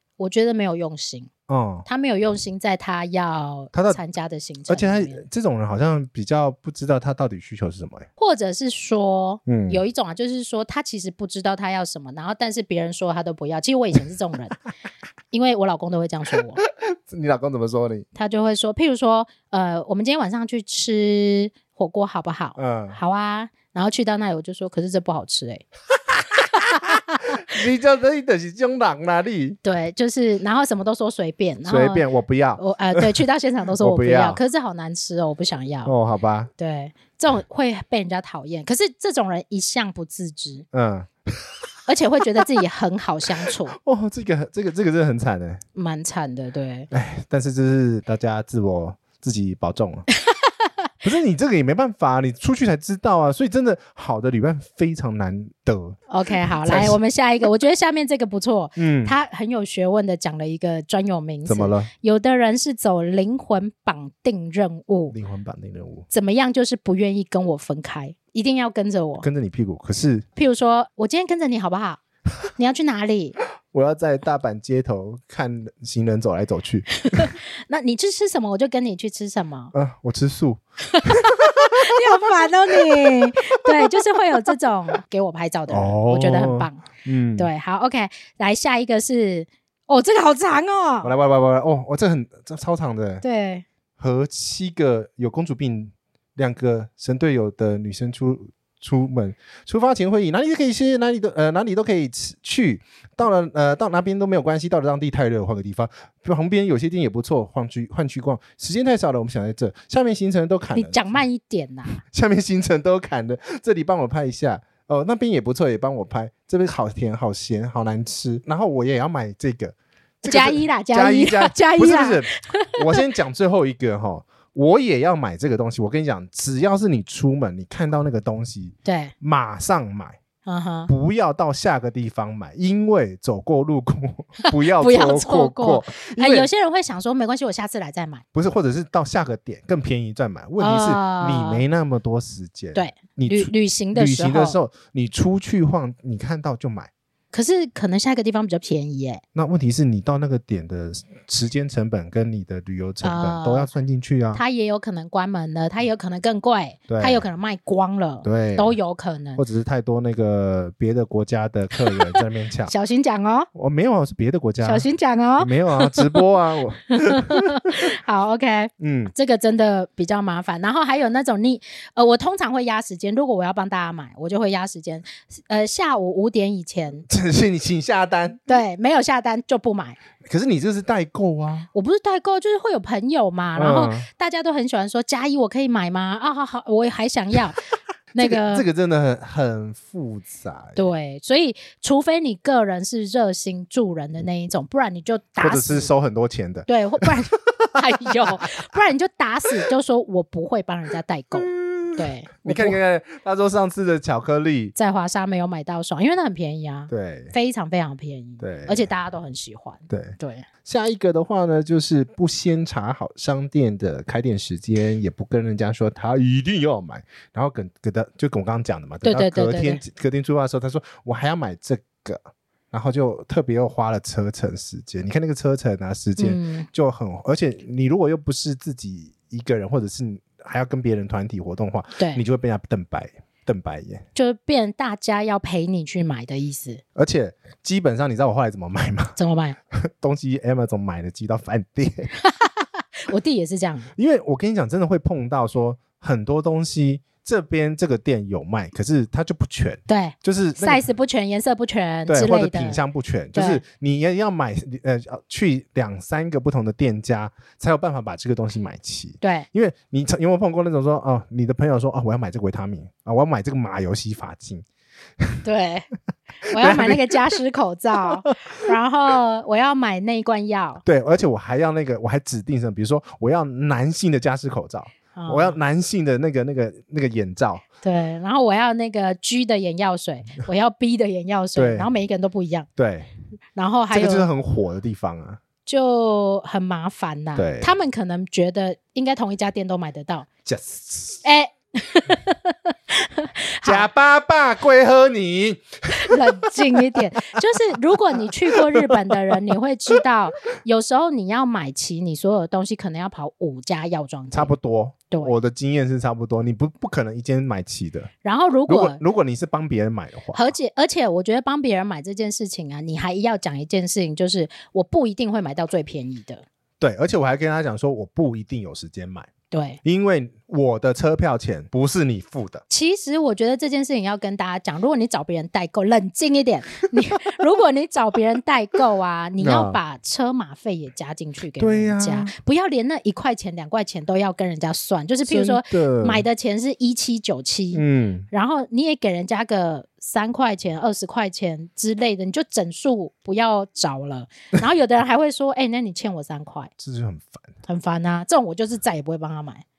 我觉得没有用心，嗯，他没有用心在他要他的参加的行程而里且他面，这种人好像比较不知道他到底需求是什么、欸，或者是说，嗯，有一种啊，就是说他其实不知道他要什么，然后但是别人说他都不要。其实我以前是这种人，因为我老公都会这样说我，嗯你老公怎么说你？他就会说，譬如说，呃，我们今天晚上去吃火锅好不好？嗯，好啊。然后去到那里我就说，可是这不好吃哎、你就你就是这种人啦，你对，就是然后什么都说随便，然后随便我不要我呃对，去到现场都说 我我不不要，要可是这好难吃哦，我不想要。哦，好吧，对，这种会被人家讨厌，可是这种人一向不自知，嗯，而且会觉得自己很好相处， 哦，这个这个这个真的很惨哎、蛮惨的。 对，但是就是大家自我自己保重 啊。不是你这个也没办法，你出去才知道啊。所以真的好的旅伴非常难得。 OK，好，才来是我们下一个，我觉得下面这个不错，嗯，他很有学问的讲了一个专有名词怎。么了？有的人是走灵魂绑定任务，灵魂绑定任务，怎么样就是不愿意跟我分开，一定要跟着我。跟着你屁股。可是譬如说，我今天跟着你好不好？你要去哪里？ 我要在大阪街头看行人走来走去。那你去吃什么，我就跟你去吃什么啊！我吃素， 你好烦哦 你。对，就是会有这种给我拍照的人，哦我觉得很棒。嗯，。对，好，OK，来下一个是，哦，这个好长我哦。来，我来，我来，哦，我这很这超长的，欸对，和七个有公主病、两个神队友的女生出出门。出发前会议，哪里都可以吃，哪里都呃哪里都可以吃去。到了呃到哪边都没有关系，到了当地太热，换个地方。旁边有些店也不错，换去换去逛。时间太少了，我们想在这。下面行程都砍你了，哎讲慢一点呐、 下面行程都砍了，这里帮我拍一下。哦，那边也不错，也帮我拍。这边好甜，好咸，好难吃。然后我也要买这个，这个加是一啦，加一加啦， 加一不是不啦。是，我先讲最后一个哈， 我也要买这个东西。我跟你讲，只要是你出门，你看到那个东西，对，马上买，嗯哼，不要到下个地方买，因为走过路过 不 要不要错错过过，因哎、为有些人会想说，没关系，我下次来再买。不是，或者是到下个点更便宜再买。问题是哦你没那么多时间，对，你旅出旅行的旅时行候，的时候，你出去晃，你看到就买。可是可能下一个地方比较便宜哎、那问题是你到那个点的时间成本跟你的旅游成本啊都要算进去啊，它也有可能关门了，它也有可能更贵，对它有可能卖光了，对，都有可能，或。者是太多那个别的国家的客人在那边 抢小心讲哦，我没有啊，是别的国家，小心讲哦。没有啊，直播啊， 我好，OK，嗯这个真的比较麻烦。然后还有那种你，呃，我通常会压时间，如果我要帮大家买，我就会压时间，呃，下午五点以前，只是你请下单，对，没有下单就不买。可是你这是代购啊，我不是代购，就是会有朋友嘛，然后嗯大家都很喜欢说加一我可以买吗？啊，好好，我也还想 要那这个。这个真的很很复杂，，欸对，所以除非你个人是热心助人的那一种，不然你就或打者死是收很多钱的，对，或不然 哎呦，不然你就打死就说我不会帮人家代购。对，嗯你看你我不看看，他说上次的巧克力，在华沙没有买到爽，因为那很便宜啊，对非常非常便宜，对而且大家都很喜欢。对。对，下一个的话呢，就是不先查好商店的开店时间，也不跟人家说他一定要买，然后等等到就跟我刚刚讲的嘛，对等到对对隔对天隔天出发的时候，他说我还要买这个，然后就特别又花了车程时间。你看那个车程啊，时间嗯，就很，而且你如果又不是自己一个人，或者是你还要跟别人团体活动的话，你对，就会被人家瞪白瞪白眼。就变大家要陪你去买的意思，而且基本上，你知道我后来怎么买吗？ 怎么办？东西 Amazon 买的寄到饭店。我弟也是这样，因为我跟你讲，真的会碰到说很多东西，这边这个店有卖，可是它就不全，对。就是、那个、 size 不全、颜色不全之对或者类的，品相不全，就对是你也要买呃去两三个不同的店家，才有办法把这个东西买齐。对因为你曾有没有碰过那种说哦，你的朋友说哦，我要买这个维他命啊、我要买这个马油洗发精，对， 我要买那个加湿口罩，然后我要买那一罐药，对，而且我还要那个，我还指定什么，比如说我要男性的加湿口罩，嗯我要男性的那个那个那个眼罩，对，然后我要那个 G 的眼药水，我要 B 的眼药水对，然后每一个人都不一样，对，然后还这有个就是很火的地方啊。就很麻烦呐、对他们可能觉得应该同一家店都买得到， Just 哎，假爸爸跪喝你，冷静一 点。就是如果你去过日本的人，你会知道，有时候你要买齐你所有的东西，可能要跑五家药妆店，差不多。对。我的经验是差不多，你不不可能一间买齐的。然后如如果果如果你是帮别人买的话，而且而且，我觉得帮别人买这件事情啊，你还要讲一件事情，就是我不一定会买到最便宜的。对，而且我还跟他讲说，我不一定有时间买，对，因为我的车票钱不是你付的。其实我觉得这件事情要跟大家讲，如果你找别人代购，冷静一点。你如果你找别人代购啊，你要把车马费也加进去给对呀人家，不要连那一块钱、两块钱都要跟人家算。就是譬如说，真的买，的钱是一七九七，嗯，然后你也给人家个三块钱、二十块钱之类的，你就整数不要找了。然后有的人还会说：“哎、那你欠我三块，这就很烦。很烦啊。”这种我就是再也不会帮他买。